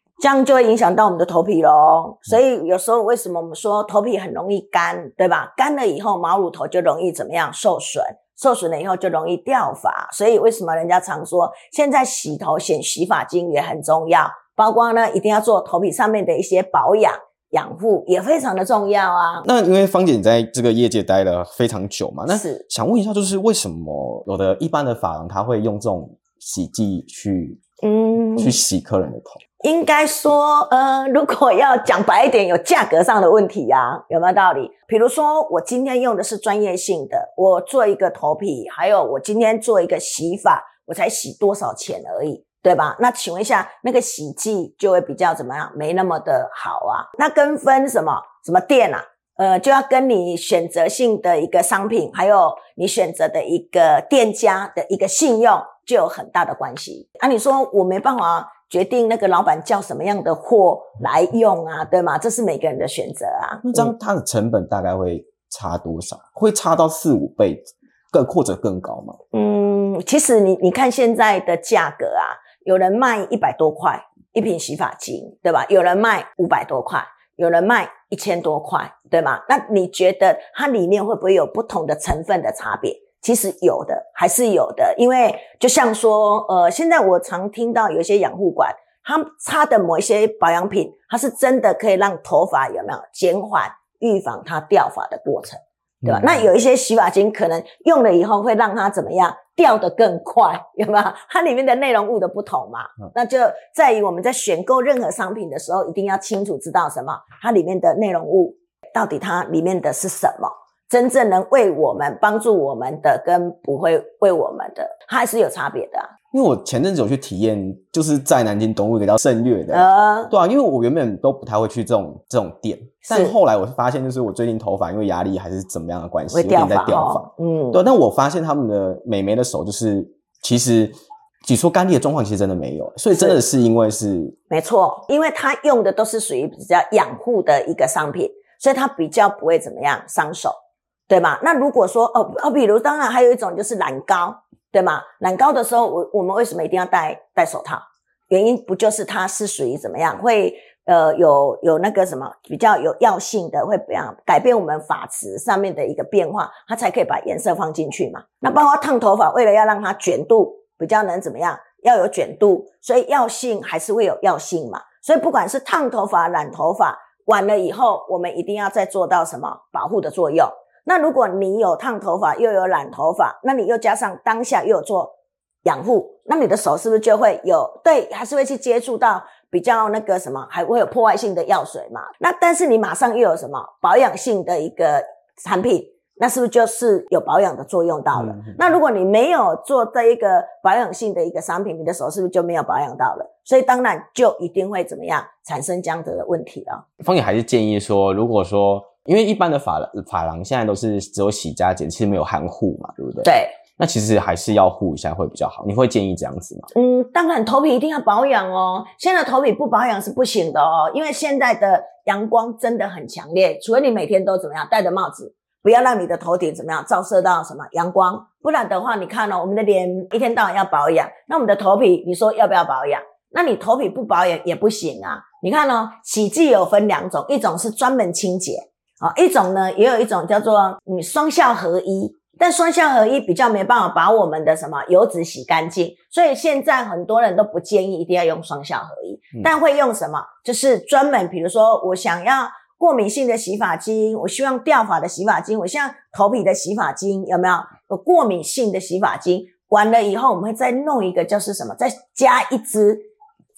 这样就会影响到我们的头皮喽，所以有时候为什么我们说头皮很容易干，对吧？干了以后毛乳头就容易怎么样受损，受损了以后就容易掉发。所以为什么人家常说现在洗头选洗发精也很重要，包括呢一定要做头皮上面的一些保养养护也非常的重要啊。那因为芳姐你在这个业界待了非常久嘛，那是想问一下，就是为什么有的一般的发廊他会用这种洗剂去嗯去洗客人的头？应该说，呃，如果要讲白一点，有价格上的问题呀，有没有道理？比如说，我今天用的是专业性的，我做一个头皮，还有我今天做一个洗发，我才洗多少钱而已，对吧？那请问一下，那个洗剂就会比较怎么样？没那么的好啊。那跟分什么什么店啊？呃，就要跟你选择性的一个商品，还有你选择的一个店家的一个信用，就有很大的关系。啊，你说我没办法。决定那个老板叫什么样的货来用啊，对吗？这是每个人的选择啊。那这样它的成本大概会差多少？会差到四五倍，更或者更高吗？嗯，其实你你看现在的价格啊，有人卖一百多块一瓶洗发精，对吧？有人卖五百多块，有人卖一千多块，对吗？那你觉得它里面会不会有不同的成分的差别？其实有的还是有的，因为就像说，呃，现在我常听到有一些养护馆，它擦的某一些保养品，它是真的可以让头发有没有减缓、预防它掉发的过程。对吧？那有一些洗发精可能用了以后会让它怎么样掉的更快，有没有？它里面的内容物的不同嘛，那就在于我们在选购任何商品的时候，一定要清楚知道什么，它里面的内容物到底它里面的是什么，真正能为我们帮助我们的，跟不会为我们的，它还是有差别的。因为我前阵子有去体验，就是在南京东路一个叫盛悦的，呃，对啊，因为我原本都不太会去这种这种店，但后来我发现，就是我最近头发因为压力还是怎么样的关系，有点在掉发，嗯，对，但我发现他们的美眉的手，就是其实挤出干裂的状况其实真的没有，所以真的是。因为是没错，因为它用的都是属于比较养护的一个商品，所以它比较不会怎么样伤手，对吗？那如果说哦哦，比如当然还有一种就是染膏。对吗？染膏的时候，我我们为什么一定要戴戴手套？原因不就是它是属于怎么样？会呃有有那个什么比较有药性的，会怎样改变我们发质上面的一个变化，它才可以把颜色放进去嘛？那包括烫头发，为了要让它卷度比较能怎么样，要有卷度，所以药性还是会有药性嘛？所以不管是烫头发、染头发，完了以后，我们一定要再做到什么保护的作用。那如果你有烫头发又有染头发，那你又加上当下又有做养护，那你的手是不是就会有对，还是会去接触到比较那个什么，还会有破坏性的药水嘛？那但是你马上又有什么保养性的一个产品，那是不是就是有保养的作用到了？那如果你没有做这一个保养性的一个商品，你的手是不是就没有保养到了？所以当然就一定会怎么样产生这样子的问题了。方姐还是建议说，如果说。因为一般的发发廊现在都是只有洗加剪，其实没有含护嘛，对不对？对。那其实还是要护一下会比较好。你会建议这样子吗？嗯，当然头皮一定要保养哦。现在头皮不保养是不行的哦，因为现在的阳光真的很强烈，除非你每天都怎么样戴着帽子，不要让你的头顶怎么样照射到什么阳光，不然的话，你看哦，我们的脸一天到晚要保养，那我们的头皮你说要不要保养？那你头皮不保养也不行啊。你看哦，洗剂有分两种，一种是专门清洁。啊，一种呢，也有一种叫做你双效合一，但双效合一比较没办法把我们的什么油脂洗干净，所以现在很多人都不建议一定要用双效合一，但会用什么？就是专门，比如说我想要过敏性的洗发精，我希望掉发的洗发精，我希望头皮的洗发精有没有有过敏性的洗发精？完了以后，我们会再弄一个，就是什么？再加一支